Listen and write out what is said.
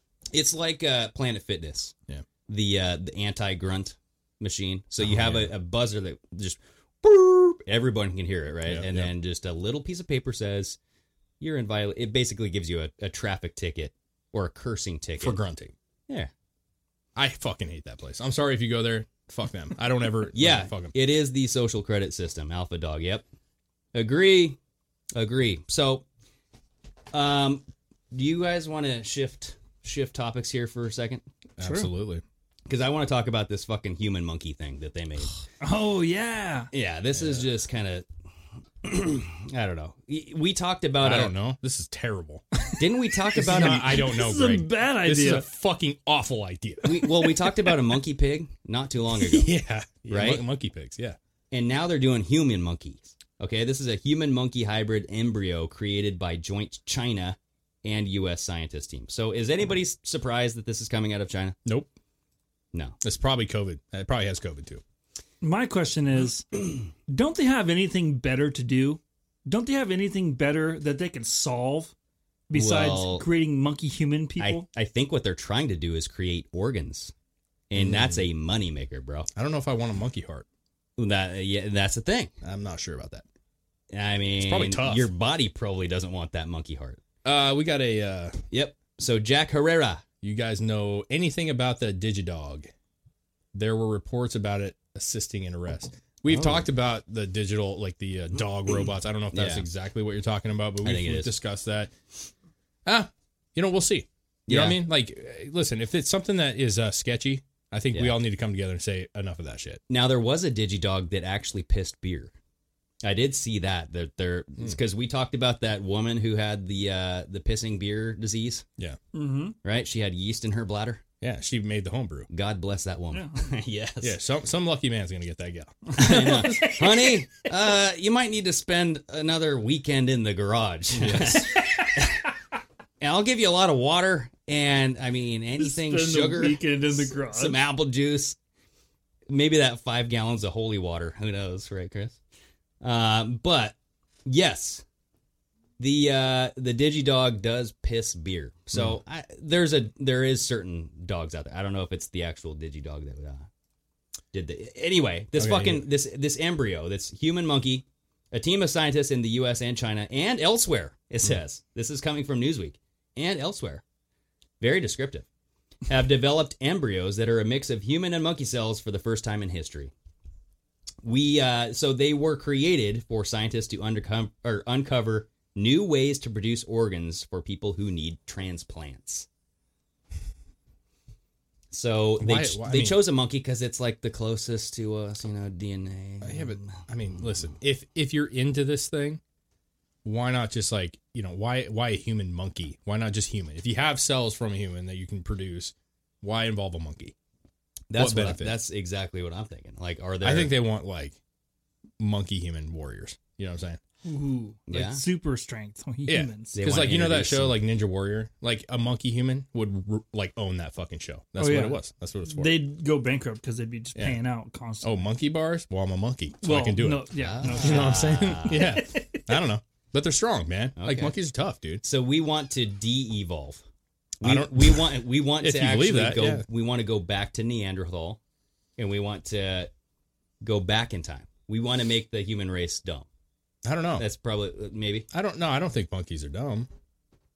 It's like uh, Planet Fitness. Yeah. The uh, the anti grunt machine. So you Oh, have yeah. a, a buzzer that just boop, everyone can hear it, right? Yeah, and yeah. then just a little piece of paper says you're in viola It basically gives you a, a traffic ticket or a cursing ticket For grunting. Yeah, I fucking hate that place. I'm sorry if you go there. Fuck them. I don't ever yeah. fuck them. It is the social credit system, Alpha Dog. Yep. Agree, agree. So, um, do you guys want to shift shift topics here for a second? Absolutely. Because I want to talk about this fucking human monkey thing that they made. Oh yeah. Yeah, this is just kind of. I don't know. We- We talked about. I a- don't know. This is terrible. Didn't we talk about? No, a, I don't know, This is Greg. a bad Oh, This is idea. a fucking awful idea. we, well, we talked about a monkey pig not too long ago, yeah. yeah. Right? Mon- Monkey pigs. Yeah. and now they're doing human monkeys. Okay, this is a human monkey hybrid embryo created by joint China and U.S. scientist team. So, is anybody Mm-hmm. s- surprised that this is coming out of China? Nope. No. It's probably COVID. It probably has COVID too. My question is, don't they have anything better to do? Don't they have anything better that they can solve besides Well, creating monkey human people? I I think what they're trying to do is create organs, and that's Mm. a moneymaker, bro. I don't know if I want a monkey heart. That yeah, that's the thing. I'm not sure about that. I mean, probably tough. Your body probably doesn't want that monkey heart. Uh, we got a. Uh, Yep. So Jack Herrera. you guys know anything about the DigiDog? There were reports about it assisting in arrest. We've talked about the digital, like the uh, dog robots. I don't know if that's Yeah. exactly what you're talking about, but I think it we've, we've is. discussed that. Ah, you know, we'll see. You know what I Yeah. mean? Like, eh, listen, if it's something that is uh, sketchy, I think we Yeah. all need to come together and say enough of that shit. Now there was a DigiDog that actually pissed beer. I did see that that there because we talked about that woman who had the uh, the pissing beer disease, mm-hmm. right? She had yeast in her bladder. Yeah, she made the homebrew. God bless that woman. yes. Yeah, some some lucky man's gonna get that gal. Honey, uh, you might need to spend another weekend in the garage. Yes. and I'll give you a lot of water and I mean anything Spend the sugar. weekend in the garage. some apple juice, maybe that five gallons of holy water. Who knows, right, Chris? Um, but yes, the uh, the DigiDog does piss beer. So Hmm. I, there's a there is certain dogs out there. I don't know if it's the actual DigiDog that uh, did the anyway. This Okay, fucking yeah. this this embryo, this human monkey, a team of scientists in the U.S. and China and elsewhere. It Hmm. says this is coming from Newsweek and elsewhere. Very descriptive have developed embryos that are a mix of human and monkey cells for the first time in history. We uh, so they were created for scientists to undercover or uncover new ways to produce organs for people who need transplants. So they Why- ch- why- I they mean- chose a monkey because it's like the closest to us, you know, DNA. Yeah, but I mean, listen, if if you're into this thing, why not just like you know why why a human monkey? Why not just human? If you have cells from a human that you can produce, why involve a monkey? that's what what I- benefit? that's exactly what I'm thinking. Like, are there? I think they want like monkey human warriors. You know what I'm saying? Ooh, like Yeah. super strength on Yeah. humans. They Because wanna like you know that introduce show some- like Ninja Warrior, like a monkey human would r- like own that fucking show. That's Oh, what yeah. it was. That's what it's for. They'd go bankrupt because they'd be just Yeah. paying out constantly. oh, monkey bars? Well, I'm a monkey, so well, I can do no, it. Yeah, Ah. no, You know what I'm saying? yeah. I don't know, but they're strong, man. Like Okay. monkeys are tough, dude. So we want to de-evolve. I We, don't- we want we want If to you believe actually that, go. yeah. We want to go back to Neanderthal, and we want to go back in time. We want to make the human race dumb. I don't know. That's probably maybe. I don't know. I don't think monkeys are dumb.